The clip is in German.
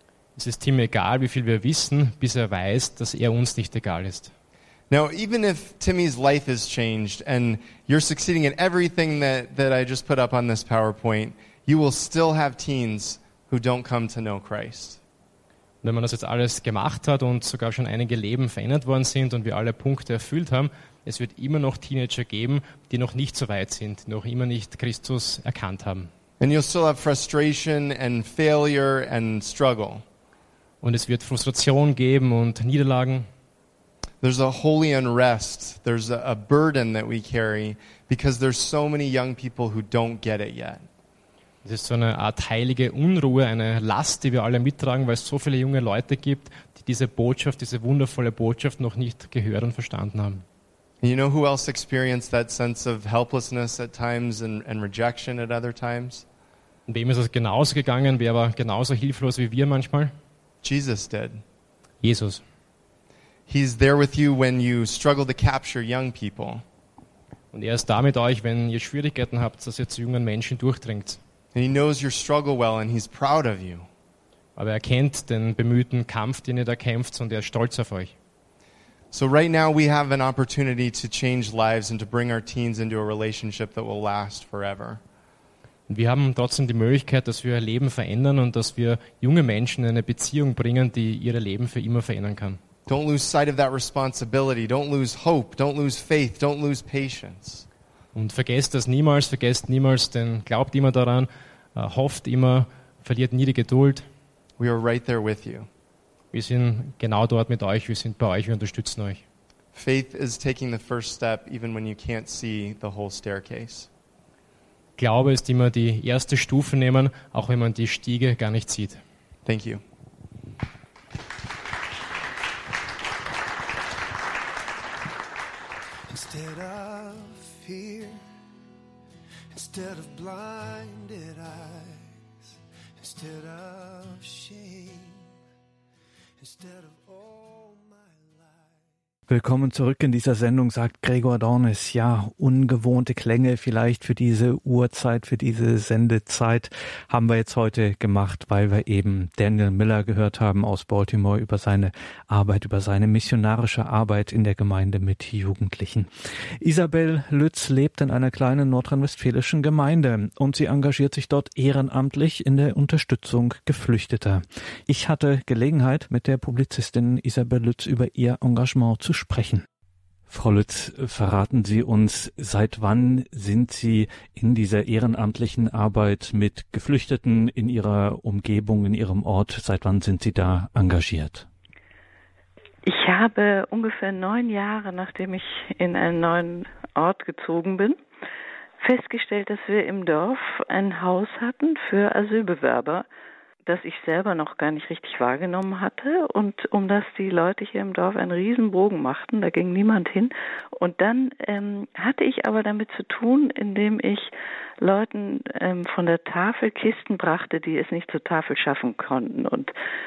Es ist Timmy egal, wie viel wir wissen, bis er weiß, dass er uns nicht egal ist. Now, even if Timmy's life has changed and you're succeeding in everything that, that I just put up on this PowerPoint, you will still have teens who don't come to know Christ. Wenn man das jetzt alles gemacht hat und sogar schon einige Leben verändert worden sind und wir alle Punkte erfüllt haben, es wird immer noch Teenager geben, die noch nicht so weit sind, die noch immer nicht Christus erkannt haben. And you'll still have frustration and failure and struggle. Und es wird Frustration geben und Niederlagen. There's a holy unrest. There's a, a burden that we carry because there's so many young people who don't get it yet. Es ist so eine Art heilige Unruhe, eine Last, die wir alle mittragen, weil es so viele junge Leute gibt, die diese Botschaft, diese wundervolle Botschaft noch nicht gehört und verstanden haben. You know who else experienced that sense of helplessness at times and, and rejection at other times? Und wem ist es genauso gegangen? Wer war genauso hilflos wie wir manchmal? Jesus did. Jesus. He's there with you when you struggle to capture young people. Und er ist da mit euch, wenn ihr Schwierigkeiten habt, dass ihr zu jungen Menschen durchdringt. And he knows your struggle well and he's proud of you. Aber er kennt den bemühten Kampf, den ihr da kämpft, und er ist stolz auf euch. So right now we have an opportunity to change lives and to bring our teens into a relationship that will last forever. Wir haben trotzdem die Möglichkeit, dass wir ihr Leben verändern und dass wir junge Menschen in eine Beziehung bringen, die ihre Leben für immer verändern kann. Don't lose sight of that responsibility. Don't lose hope. Don't lose faith. Don't lose patience. Und vergesst das niemals, vergesst niemals, denn glaubt immer daran, äh, hofft immer, verliert nie die Geduld. We are right there with you. Wir sind genau dort mit euch, wir sind bei euch, wir unterstützen euch. Faith is taking the first step even when you can't see the whole staircase. Glaube ist immer die erste Stufe nehmen, auch wenn man die Stiege gar nicht sieht. Thank you. Instead of fear, instead of blinded eyes, instead of shame, instead of all. Willkommen zurück in dieser Sendung, sagt Gregor Dornis. Ja, ungewohnte Klänge vielleicht für diese Uhrzeit, für diese Sendezeit haben wir jetzt heute gemacht, weil wir eben Daniel Miller gehört haben aus Baltimore über seine Arbeit, über seine missionarische Arbeit in der Gemeinde mit Jugendlichen. Isabel Lütz lebt in einer kleinen nordrhein-westfälischen Gemeinde und sie engagiert sich dort ehrenamtlich in der Unterstützung Geflüchteter. Ich hatte Gelegenheit, mit der Publizistin Isabel Lütz über ihr Engagement zu sprechen. Frau Lütz, verraten Sie uns, seit wann sind Sie in dieser ehrenamtlichen Arbeit mit Geflüchteten in Ihrer Umgebung, in Ihrem Ort, seit wann sind Sie da engagiert? Ich habe ungefähr neun Jahre, nachdem ich in einen neuen Ort gezogen bin, festgestellt, dass wir im Dorf ein Haus hatten für Asylbewerber, das ich selber noch gar nicht richtig wahrgenommen hatte und um das die Leute hier im Dorf einen Riesenbogen machten, da ging niemand hin. Und dann ähm, hatte ich aber damit zu tun, indem ich Leuten ähm, von der Tafel Kisten brachte, die es nicht zur Tafel schaffen konnten. Und